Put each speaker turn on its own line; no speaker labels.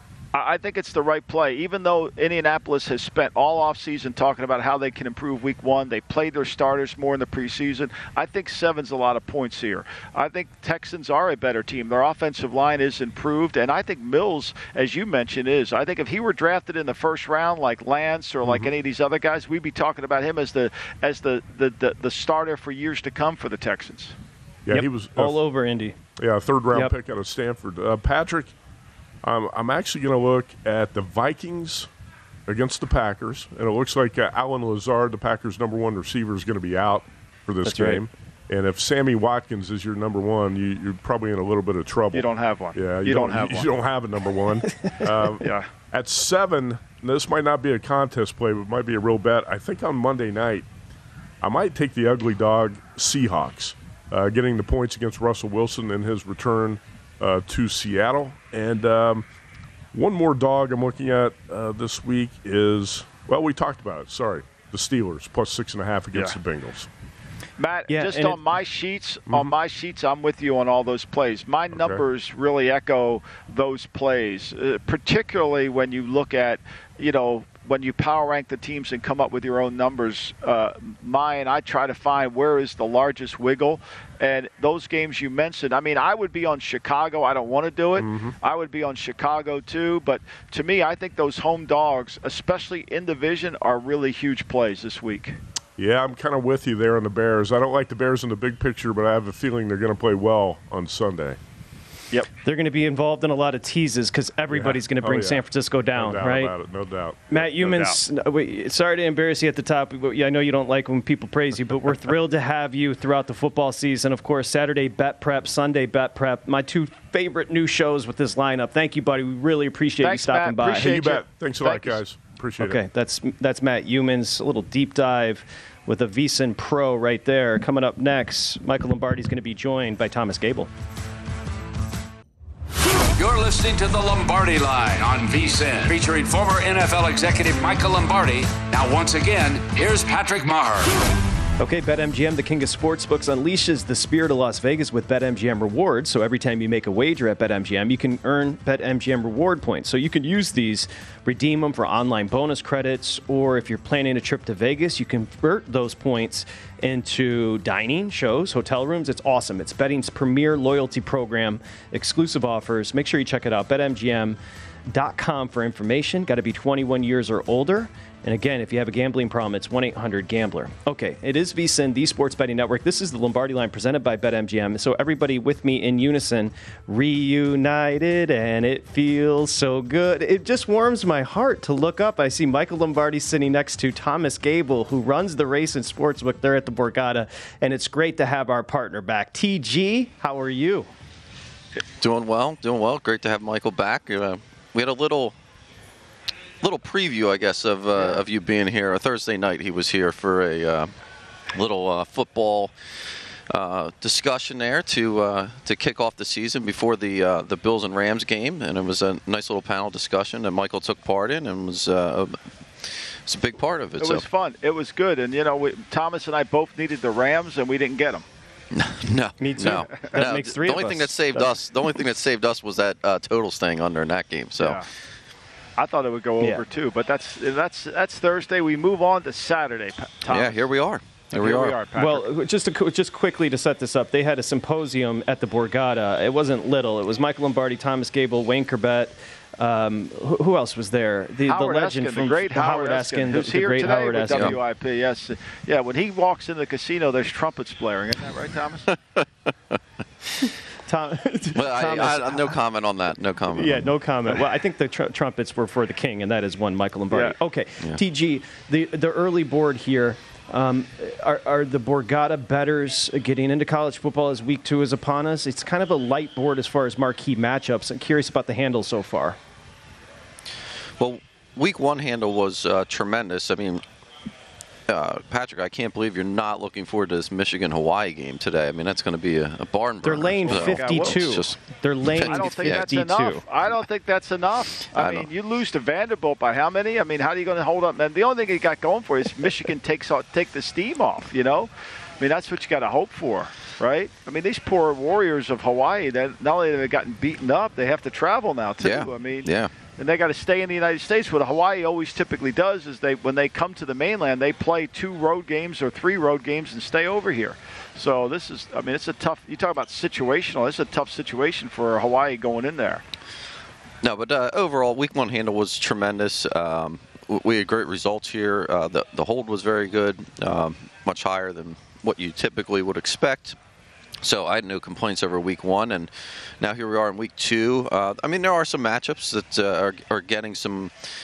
I think it's the right play. Even though Indianapolis has spent all offseason talking about how they can improve week one, they played their starters more in the preseason. I think seven's a lot of points here. I think Texans are a better team. Their offensive line is improved, and I think Mills, as you mentioned, is. I think if he were drafted in the first round like Lance or mm-hmm. like any of these other guys, we'd be talking about him as the as the the, the, the starter for years to come for the Texans.
Yeah, yep. he was
all uh, over Indy.
Yeah, third round yep. pick out of Stanford. Uh, Patrick – um, I'm actually going to look at the Vikings against the Packers, and it looks like uh, Allen Lazard, the Packers' number one receiver, is going to be out for this
That's
game. Right. And if Sammy Watkins is your number one, you, are probably in a little bit of trouble.
You don't have one.
Yeah,
you, you don't, don't, have
you,
one.
You don't have a number one. um,
yeah.
At seven, this might not be a contest play, but it might be a real bet. I think on Monday night, I might take the ugly dog Seahawks, uh, getting the points against Russell Wilson in his return uh, to Seattle. And um, one more dog I'm looking at uh, this week is, well, we talked about it. Sorry. The Steelers, plus six and a half against yeah. the Bengals.
Matt,
Yeah,
just on
it-
my sheets, on my sheets, I'm with you on all those plays. My numbers really echo those plays, uh, particularly when you look at, you know, when you power rank the teams and come up with your own numbers. Uh, mine, I try to find where is the largest wiggle, and those games you mentioned. I mean, I would be on Chicago. I don't want to do it. I would be on Chicago too, but to me, I think those home dogs, especially in division, are really huge plays this week.
Yeah, I'm kind of with you there on the Bears. I don't like the Bears in the big picture, but I have a feeling they're going to play well on Sunday.
Yep.
They're going to be involved in a lot of teases because everybody's going to
Oh,
bring
yeah.
San Francisco down,
no doubt
right?
About it, no doubt.
Matt
Youmans,
no, wait, sorry to embarrass you at the top. But I know you don't like when people praise you, but we're thrilled to have you throughout the football season. Of course, Saturday Bet Prep, Sunday Bet Prep, my two favorite new shows with this lineup. Thank you, buddy. We really appreciate
Thanks,
you stopping
Matt.
by.
Appreciate
Hey, you
you.
bet. Thanks a lot,
Thank you.
guys. Appreciate
Okay,
it.
that's that's Matt Youmans. A little deep dive with a VSIN Pro right there. Coming up next, Michael Lombardi is going to be joined by Thomas Gable.
You're listening to the Lombardi Line on VSIN, featuring former NFL executive Michael Lombardi. Now, once again, here's Patrick Meagher.
Okay, BetMGM, the king of sportsbooks, unleashes the spirit of Las Vegas with BetMGM rewards. So every time you make a wager at BetMGM, you can earn BetMGM reward points. So you can use these, redeem them for online bonus credits, or if you're planning a trip to Vegas, you convert those points into dining, shows, hotel rooms. It's awesome. It's betting's premier loyalty program, exclusive offers. Make sure you check it out. BetMGM.com for information. Got to be 21 years or older. And again, if you have a gambling problem, it's 1 800 Gambler. Okay, it is VSIN, the Sports Betting Network. This is the Lombardi line presented by BetMGM. So, everybody with me in unison, reunited, and it feels so good. It just warms my heart to look up. I see Michael Lombardi sitting next to Thomas Gable, who runs the race and sportsbook there at the Borgata. And it's great to have our partner back. TG, how are you?
Doing well, doing well. Great to have Michael back. Uh, we had a little little preview, I guess, of uh, of you being here. A Thursday night, he was here for a uh, little uh, football uh, discussion there to uh, to kick off the season before the uh, the Bills and Rams game, and it was a nice little panel discussion that Michael took part in and was. Uh, it's a big part of it.
It
so.
was fun. It was good, and you know, we, Thomas and I both needed the Rams, and we didn't get them.
No,
Me too.
No,
That
no.
makes three
The
of
only
us.
thing that saved
That-
us, the only thing that saved us was that uh, total staying under in that game. So.
Yeah. I thought it would go
Yeah.
over too, but that's that's that's Thursday. We move on to Saturday. Thomas.
Yeah, here we are. Here,
Here
we
we
are.
are,
Well, just to, just quickly to set this up, they had a symposium at the Borgata. It wasn't little. It was Michael Lombardi, Thomas Gable, Wayne Corbett. Um, who, who else was there? The, the legend
Eskin,
from
the great Howard,
Eskin,
who's
the, the
here
great
today
Howard
with
Eskin.
WIP. Yes, yeah. When he walks in the casino, there's trumpets blaring. Isn't that right, Thomas?
Tom,
Well, I,
Thomas-
I, I, no comment on that. No comment.
Yeah, no comment. Well, I think the tr- trumpets were for the king, and that is one Michael Lombardi.
Yeah.
Okay,
Yeah.
TG, the the early board here. Um, are, are the Borgata betters getting into college football as week two is upon us? It's kind of a light board as far as marquee matchups. I'm curious about the handle so far.
Well, week one handle was uh, tremendous. I mean, uh, Patrick, I can't believe you're not looking forward to this Michigan Hawaii game today. I mean, that's going to be a, a barn burner.
They're laying
So,
52.
it's just-
They're laying
I don't think
52.
that's enough. I don't think that's enough. I,
I
mean,
don't-
you lose to Vanderbilt by how many? I mean, how are you going to hold up? And the only thing you got going for is Michigan takes off, take the steam off. You know, I mean, that's what you got to hope for, right? I mean, these poor Warriors of Hawaii that not only have they gotten beaten up, they have to travel now too.
Yeah.
I mean,
Yeah.
And they got to stay in the United States. What Hawaii always typically does is they, when they come to the mainland, they play two road games or three road games and stay over here. So this is, I mean, it's a tough. You talk about situational. It's a tough situation for Hawaii going in there.
No, but uh, overall, week one handle was tremendous. Um, we had great results here. Uh, the, the hold was very good, um, much higher than what you typically would expect. So I had no complaints over week one, and now here we are in week two. Uh, I mean, there are some matchups that uh, are, are getting some